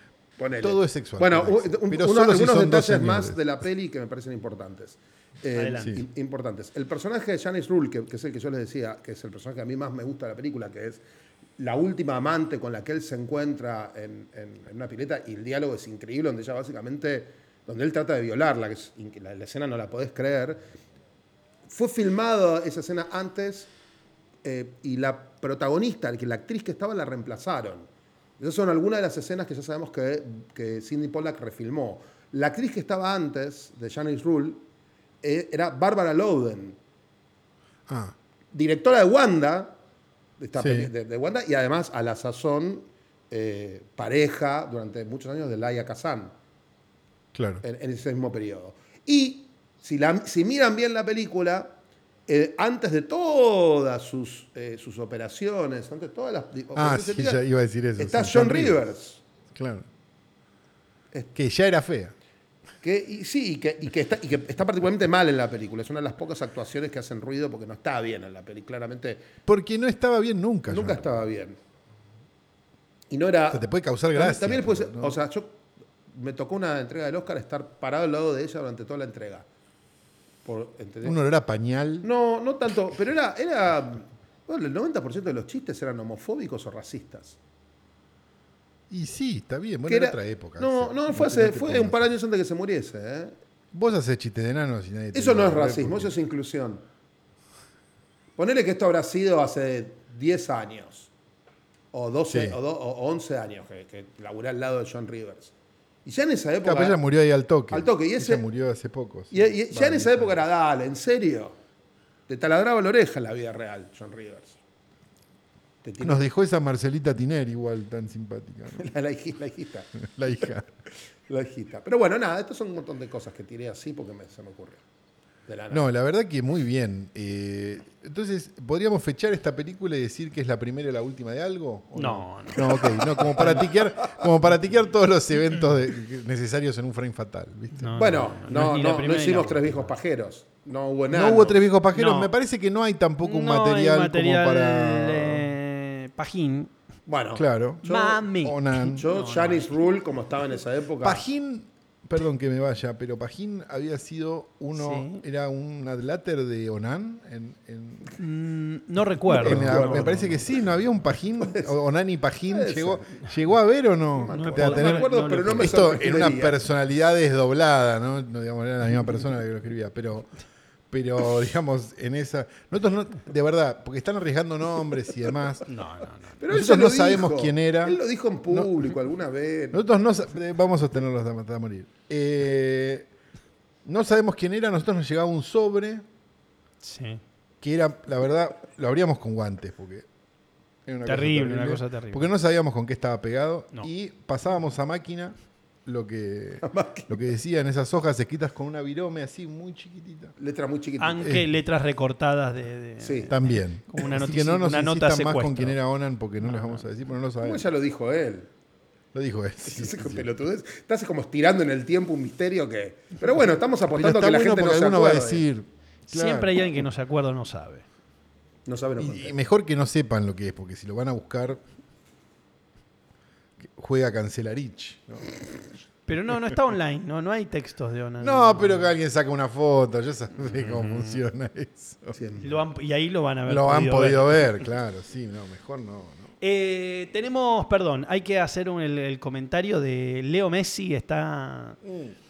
Ponele. Todo es sexual, Bueno, Alex. un- un- Pero uno- solo si algunos son dos detalles más señores. de la peli que me parecen importantes. Eh, Adelante. im- Importantes. El personaje de Janice Rule, que, que es el que yo les decía, que es el personaje que a mí más me gusta de la película, que es la última amante con la que él se encuentra en, en- en una pileta, y el diálogo es increíble, donde ella básicamente, donde él trata de violarla, que es in- la- la escena no la podés creer. Fue filmada esa escena antes eh, y la protagonista, que la actriz que estaba, la reemplazaron. Esas son algunas de las escenas que ya sabemos que, que Cindy Pollack refilmó. La actriz que estaba antes de Janice Rule eh, era Barbara Loden, Ah, directora de Wanda, de, esta Sí. peli- de- de Wanda, y además a la sazón eh, pareja durante muchos años de Laia Kazan claro. en, en ese mismo periodo. Y si, la- si miran bien la película, eh, antes de todas sus, eh, sus operaciones, antes de todas las. di- Ah, operaciones sí, éticas, ya iba a decir eso. Está sí, John Rivers. Claro. Es- Que ya era fea. Que, y, sí, y que, y que está, y que está particularmente mal en la película. Es una de las pocas actuaciones que hacen ruido porque no está bien en la película. Claramente, Porque no estaba bien nunca. nunca John. estaba bien. Y no era. O sea, te puede causar También- gracia. También puede ser- pero no. O sea, yo me tocó una entrega del Oscar estar parado al lado de ella durante toda la entrega. Por, ¿entendés? Un olor a pañal. No, no tanto, pero era, era bueno, el 90% de los chistes eran homofóbicos o racistas. Y sí, está bien. Bueno, Que era, era- otra época. No, Axel. no, fue, te- hace, te fue pongas. un par de años antes de que se muriese. ¿eh? Vos haces chistes de enanos y nadie te Eso dice no es nada, racismo, eso porque- es inclusión. Ponele que esto habrá sido hace 10 años, o 12, Sí. o, do- o 11 años, que, que laburé al lado de John Rivers. Y ya en esa época... Capaz ella murió ahí al toque. Al toque, y Ella ese- murió hace poco. sí. Y, y ya en Vale, esa época era, dale, en serio. Te taladraba la oreja en la vida real, John Rivers. Te tiró Nos dejó esa Marcelita Tiner igual tan simpática, ¿no? la, la hij- la hijita. la hija. La hijita. Pero bueno, nada, estos son un montón de cosas que tiré así porque me- se me ocurrió. De la nada. No, la verdad que muy bien. Eh, entonces, ¿podríamos fechar esta película y decir que es la primera y la última de algo? ¿o No, no. No, ok, no, como para tiquear, como para tiquear todos los eventos de- necesarios en un frame fatal, ¿viste? No, No, bueno, no, no, no, no es ni no, la no primera ni hicimos la tres última. viejos pajeros. No hubo nada. hubo tres viejos pajeros, No. me parece que no hay tampoco un No hay material, eh, material, como para. eh, pajín. Bueno, Claro. yo- Mami. Onan. Yo, Janis Rule, como estaba en esa época. Pajín, perdón que me vaya, pero Pajín había sido uno, Sí. era un adláter de Onan. En, en- Mm, no recuerdo. en la- acuerdo. Eh, me parece que sí, no había un Pajín, o- Onan y Pajín, llegó, llegó a ver o no. me O sea, acuerdo. no tener- me acuerdo, no pero lo- no me esto en una sorprendería. personalidad desdoblada, ¿no? No digamos, era la misma persona la que lo escribía, pero, pero digamos, en esa. Nosotros no, de verdad, porque están arriesgando nombres y demás. No, no, no. Pero él Nosotros ya lo no sabemos dijo. quién era. Él lo dijo en público alguna vez. Nosotros no sa- eh, vamos a sostenerlos hasta morir. Eh, no sabemos quién era, a nosotros nos llegaba un sobre Sí. que era, la verdad, lo abríamos con guantes porque era una Terrible, una cosa terrible. Porque no sabíamos con qué estaba pegado No. y pasábamos a máquina lo que lo que decían esas hojas escritas con una virome así muy chiquitita. Letra muy chiquita. Eh. Aunque letras recortadas de. de- Sí. También. Como una Así notici- que no nos una nota insistan más con secuestro. quién era Onan porque no, les vamos a decir, pero no lo Como sabemos. ya lo dijo él. Lo dijo él. Sí, sí, con pelotudez. Estás como estirando en el tiempo un misterio que. Pero bueno, estamos Pero apostando está a que la bueno gente no porque se alguno va a acuerde. decir. claro. Siempre hay alguien que no se acuerda o no sabe. No sabe lo Y, y que mejor que no sepan lo que es, porque si lo van a buscar, que- juega Cancelarich. ¿no? Pero no, no está online, no, no hay textos de Onan. no, pero que alguien saca una foto, yo sabía Mm. cómo funciona eso. Siempre. Lo han- y ahí lo van a ver. Eh, Lo han podido ver, claro, sí, no, mejor no. no. tenemos, perdón, hay que hacer un- el, el comentario de Leo Messi. Está,